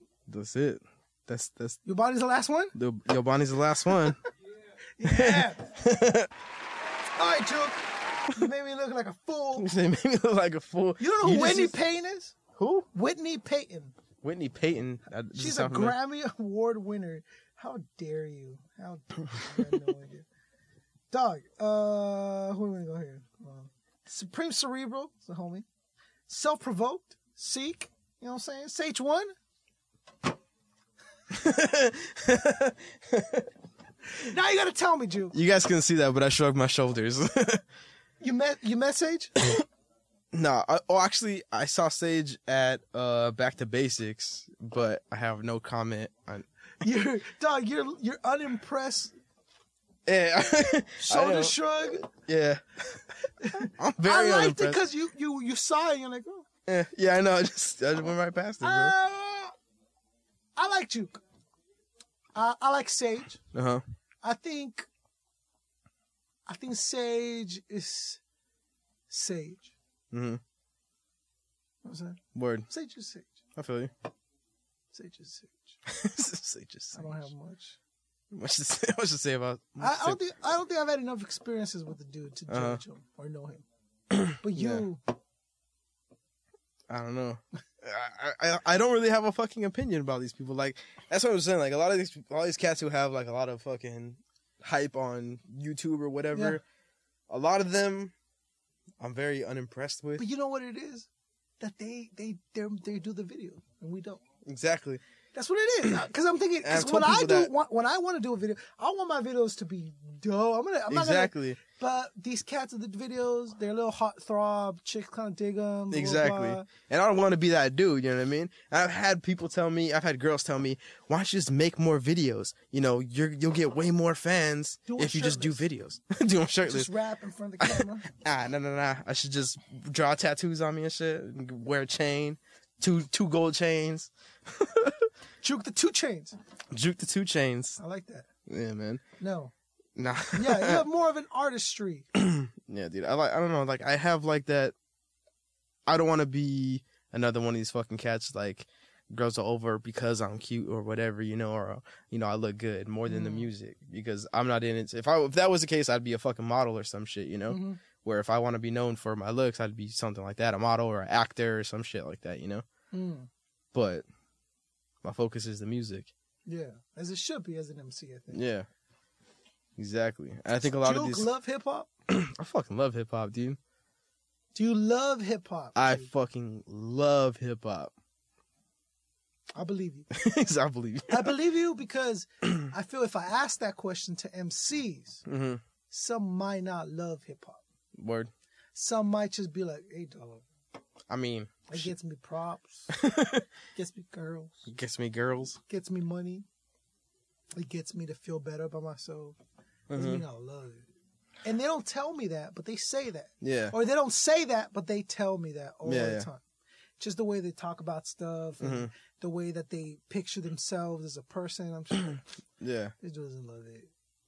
That's it. That's that's Your body's the last one? the Yo Bonnie's the last one. Yeah. All right, Juke. You made me look like a fool. they made me look like a fool. You don't know who just- Whitney Payton is? who? Whitney Payton. Whitney Payton. That doesn't She's a sound familiar. Grammy Award winner. How dare you? How dare you? I had no idea. Dog, uh, who are we gonna go here? Um, Supreme Cerebral, it's a homie. Self provoked, seek, you know what I'm saying? Sage one. now you gotta tell me, Jew. You guys couldn't see that, but I shrugged my shoulders. You met you met Sage? nah. I, oh, actually, I saw Sage at uh Back to Basics, but I have no comment on. You're dog. You're you're unimpressed. Yeah. I know. Shoulder shrug. yeah. I'm I very liked it unimpressed. because you you you saw it. And you're like, oh, Yeah, Eh, yeah, I know. I just, I just went right past it, bro. uh, I liked you. I I like Sage. Uh huh. I think. I think Sage is Sage. Mhm. What was that? Word. Sage is Sage. I feel you. Sage is Sage. It's like just, I don't have much. much to say, much to say about. much I, I to say- don't think I don't think I've had enough experiences with the dude to Uh-huh. judge him or know him. But you, I don't know. I, I I don't really have a fucking opinion about these people. Like that's what I'm saying. Like a lot of these all these cats who have like a lot of fucking hype on YouTube or whatever. A lot of them, I'm very unimpressed with. but you know what it is that they they they they do the video and we don't. Exactly. That's what it is. Because I'm thinking, And I've cause when told I do people that- want, when I want to do a video, I want my videos to be dope. I'm gonna, I'm not gonna. exactly. But these cats of the videos, they're a little hot throb. Chicks kind of dig them. Exactly. And I don't want to be that dude, you know what I mean? And I've had people tell me, I've had girls tell me, why don't you just make more videos? You know, you're, you'll get way more fans Do 'em if you just do videos. do them shirtless. Just rap in front of the camera. ah, no, no, no. I should just draw tattoos on me and shit, and wear a chain, two two gold chains, Juke the two chains. juke the two chains. I like that. Yeah, man. No. Nah. Yeah, you have more of an artistry. Yeah, dude. I like. I don't know. Like, I have like that. I don't want to be another one of these fucking cats. Like, girls are over because I'm cute or whatever, you know, or you know, I look good more than the music because I'm not in it. If I if that was the case, I'd be a fucking model or some shit, you know. Mhm. Where if I want to be known for my looks, I'd be something like that, a model or an actor or some shit like that, you know. Mm. But my focus is the music. Yeah, as it should be as an MC. I think. Yeah. Exactly. And I think a lot do of you these love hip hop? I fucking love hip hop, dude. Do you love hip hop? I Juke? fucking love hip hop. I believe you. I believe I believe you because I feel if I ask that question to MCs, you. hmm some might not love hip hop. Word. Some might just be like, hey, Oh, dog, I mean, it gets me props, gets me girls, gets me girls. gets me money, it gets me to feel better about myself. Doesn't Mm-hmm. mean I love it. And they don't tell me that, but they say that. Yeah. Or they don't say that, but they tell me that all Yeah, the yeah. Mm-hmm. time. Just the way they talk about stuff and the way that they picture themselves as a person. I'm sure Yeah. This dude doesn't love it.